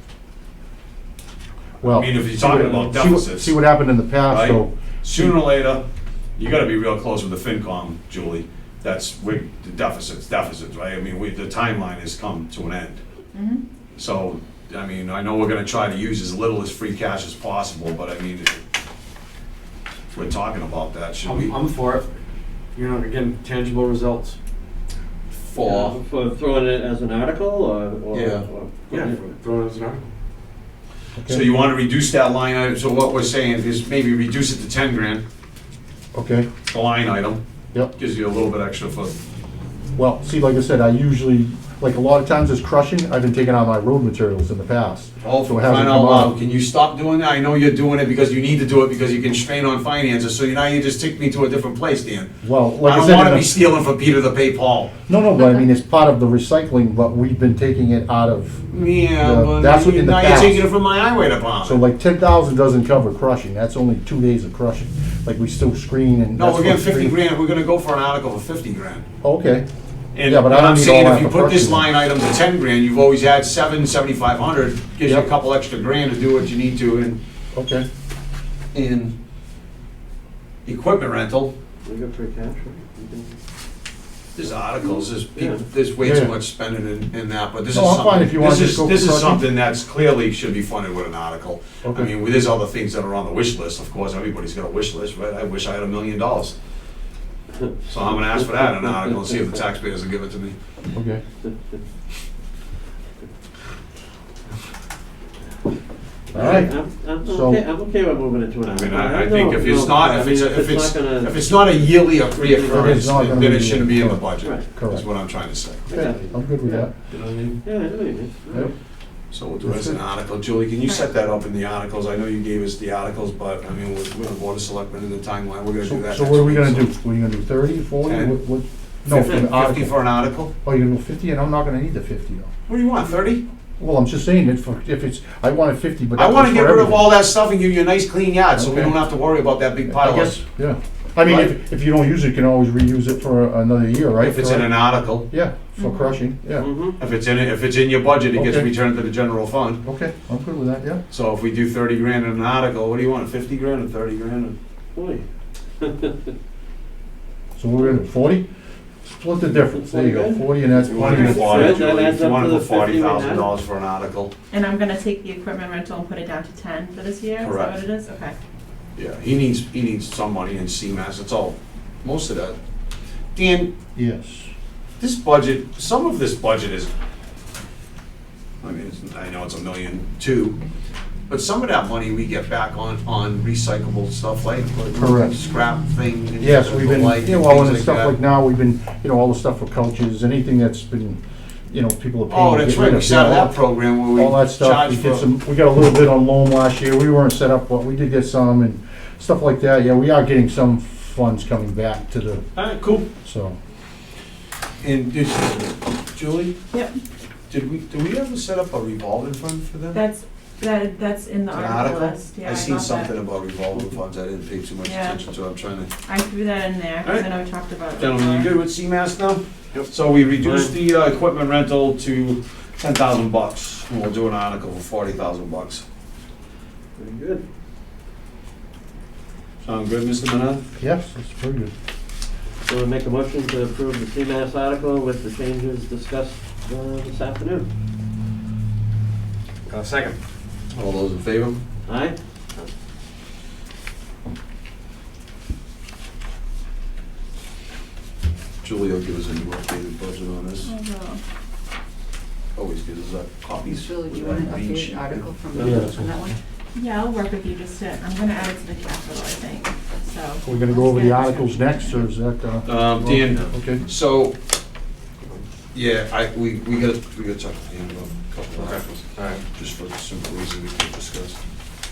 Well, I mean, if you're see what- talking about see what- deficits. See what happened in the past, Right. so, Sooner or later, you gotta be real close with the FinCom, Julie. That's, we, the deficits, deficits, right? I mean, we, the timeline has come to an end. Mhm. So, I mean, I know we're gonna try to use as little as free cash as possible, but I mean, if we're talking about that, should we? I'm, I'm for it. You know, again, tangible results. For. For throwing it as an article or? or- Yeah. or- Yeah, throw it as an article. So you wanna reduce that line item, so what we're saying is maybe reduce it to ten grand, okay, the line item. Yep. Gives you a little bit extra for, well, see, like I said, I usually, like, a lot of times it's crushing, I've been taking out my road materials in the past. oh, So for it hasn't crying come out out. loud, can you stop doing that? I know you're doing it because you need to do it, because you constrain on finances, so now you just take me to a different place, Dan. Well, like I I don't said. in wanna the- be stealing from Peter to pay Paul. No, no, but I mean, it's part of the recycling, but we've been taking it out of, Yeah, Yeah, but that's what in the now you're past- taking it from my highway so department. like ten thousand doesn't cover crushing, that's only two days of crushing. Like, we still screen and. No, that's we're getting what fifty screen- grand, we're gonna go for an article for fifty grand. Okay, And Yeah, but I what don't I'm need saying, all if that you for put this personal. line item to ten grand, you've always had seven, seventy-five hundred, gives you a Yep. couple extra grand to do what you need to in, okay, in equipment rental. We got free cash, right? We can- There's articles, there's, Yeah. people- there's way Yeah. too much spending in, in that, but this is No, I'm fine something, if you wanna this just is, go this is crushing. something that's clearly should be funded with an article. I Okay. mean, there's other things that are on the wish list, of course, everybody's got a wish list, right? I wish I had a million dollars. So I'm gonna ask for that in an article and see if the taxpayers will give it to me. okay. All right, I'm, I'm So- okay, I'm okay with moving it to an I article. mean, I, I don't think if know, it's not, if I mean, it's, if it's, gonna- if it's not a yearly It's not reoccurrence, gonna then be- it shouldn't be in the Right. budget, is Correct. what I'm trying to say. Exactly. I'm good with that. You know what I mean? Yeah, I know what you mean. Yeah. So we'll do it as an article. Julie, can you set that up in the articles? I know you gave us the articles, but I mean, we're, we're the board of selectmen in the timeline, we're gonna do So that so what are we gonna next do? week, What Are you gonna do thirty, forty, Ten. what, what? No, for Fifty- the Fifty article. for an article? Oh, you're gonna go fifty, and I'm not gonna need the fifty though. What do you want, thirty? Well, I'm just saying, if, if it's, I wanted fifty, but I that was wanna for get rid of everything. all that stuff and give you a nice clean yard, so we Okay. don't have to worry about that big pile I guess, of, yeah. I mean, Right. if, if you don't use it, you can always reuse it for another year, right? if it's in an article. Yeah, for crushing, yeah. Mhm. If it's in, it- if it's in your budget, it gets Okay. returned to the general fund. Okay, I'm good with that, yeah. So if we do thirty grand in an article, what do you want, fifty grand or thirty grand? or- Boy. So we're gonna, forty? Split the difference, there you go, forty and that's You want to plenty. do of- forty, That Julie, adds if you up want to to the put 50 forty we thousand had. dollars for an article, And I'm gonna take the equipment rental and put it down to ten for this year, is that Correct. what it is? Okay. yeah, he needs, he needs some money in CMAS, that's all, most of that. Dan, Yes. this budget, some of this budget is, I mean, it's- I know it's a million two, but some of that money we get back on, on recyclable stuff like Correct. scrap things. and Yes, we've been, like, yeah, well, and things stuff that. like now, we've been, you know, all the stuff for coaches, anything that's been, you know, people are paying. Oh, to that's get right, rid we of, started you know, that program where we All that stuff, charge we for. did some, we got a little bit on loan last year, we weren't set up, but we did get some and stuff like that, yeah, we are getting some funds coming back to the, All right, cool. so. And did, Julie, Yep, did we, did we ever set up a revolving fund for them? that's, that, that's in the An article article? list, yeah, I I seen got something that. about revolving funds, I didn't pay too much Yeah. attention to, it. I'm trying to. I threw that in there, All right. because I know we talked about it. Gentlemen, you before. good with CMAS now? Yep. So we reduced the uh, equipment rental to ten thousand bucks, and we'll do an article for forty thousand bucks. Very good. Sound good, Mr. Manette? Yes, that's pretty good. So we make a motion to approve the CMAS article with the changes discussed uh, this afternoon. Uh, second. All those in favor? Aye? Julie will give us a new updated budget on this, Mm. Although- always gives us uh, copies. Julie, do you with want an that green sheet. updated article from Yeah, that's from that one? Yeah, I'll work with you just to, I'm gonna add it to the capital, I think, so. We're gonna go over the articles next, or is that, uh? Um, Dan, Okay, so, yeah, I, we, we gotta, we gotta talk to Dan about a couple of articles. Alright. just for the simple reason we can discuss.